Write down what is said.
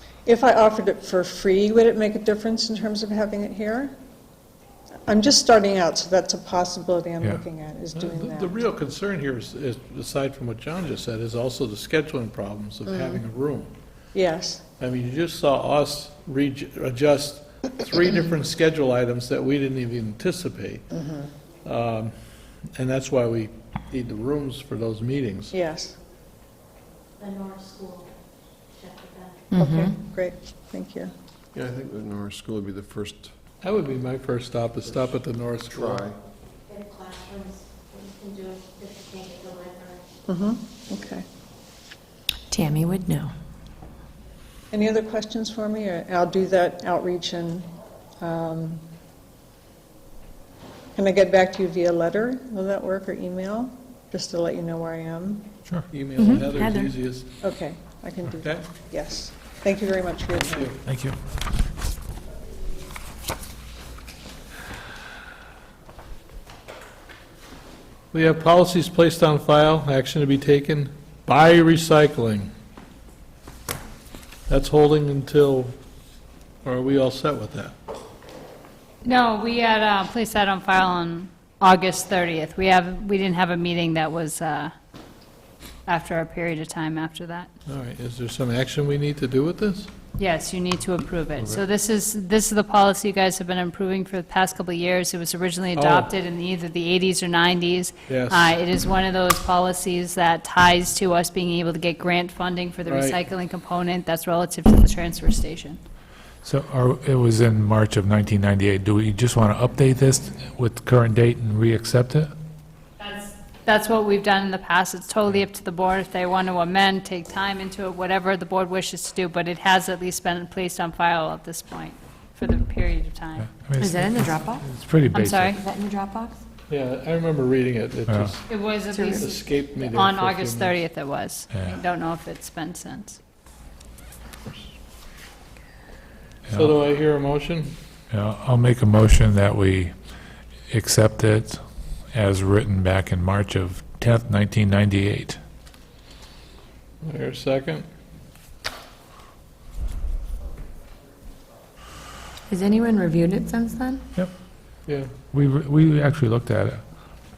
If I offered it for free, would it make a difference in terms of having it here? I'm just starting out, so that's a possibility I'm Yeah. looking at, is The- doing Uh, that. The real concern here is, is, aside from what John just said, is also the scheduling problems Mm. of having a room. Yes, I mean, you just saw us re- adjust three different schedule items that we didn't even anticipate. Mm-hmm. Um, And that's why we need the rooms for those meetings. yes. the North School, check with them. Okay, great, thank you. Yeah, I think the Norris School would be the first That would be my first stop, is stop at the North School. try. Get classrooms, what you can do if you can't get the library. Mhm, Okay. Tammy would know. Any other questions for me? Or I'll do that outreach and, um, can I get back to you via letter? Will that work, or email? Just to let you know where I am? Sure. Email Mm-hmm. Heather's Heather. easiest. Okay, I can do that, Okay? yes. Thank you very much for your time. Thank you. We have policies placed on file, action to be taken by recycling. That's holding until, or are we all set with that? No, we had uh, placed that on file on August 30th. We have, we didn't have a meeting that was uh, after a period of time after that. All right, is there some action we need to do with this? Yes, you need to approve it. So this is, this is the policy you guys have been improving for the past couple of years. It was originally Oh. adopted in either the 80s or 90s. Yes. Uh, It is one of those policies that ties to us being able to get grant funding for the Right. recycling component that's relative to the transfer station. So are, it was in March of 1998. Do we just want to update this with current date and re-accept it? That's, that's what we've done in the past. It's totally up to the board if they want to amend, take time into it, whatever the board wishes to do, but it has at least been placed on file at this point for the period of I time. mean, Is that in the Dropbox? It's pretty I'm basic. sorry? Is that in the Dropbox? Yeah, I remember reading it, it Yeah. just It was at least escaped me. there on for a few August minutes. 30th it was. Yeah. I don't know if it's been since. So do I hear a motion? Yeah, I'll make a motion that we accept it as written back in March of 10th, 1998. Do I hear a second? Has anyone reviewed it since then? Yeah. We, re- we actually looked at it.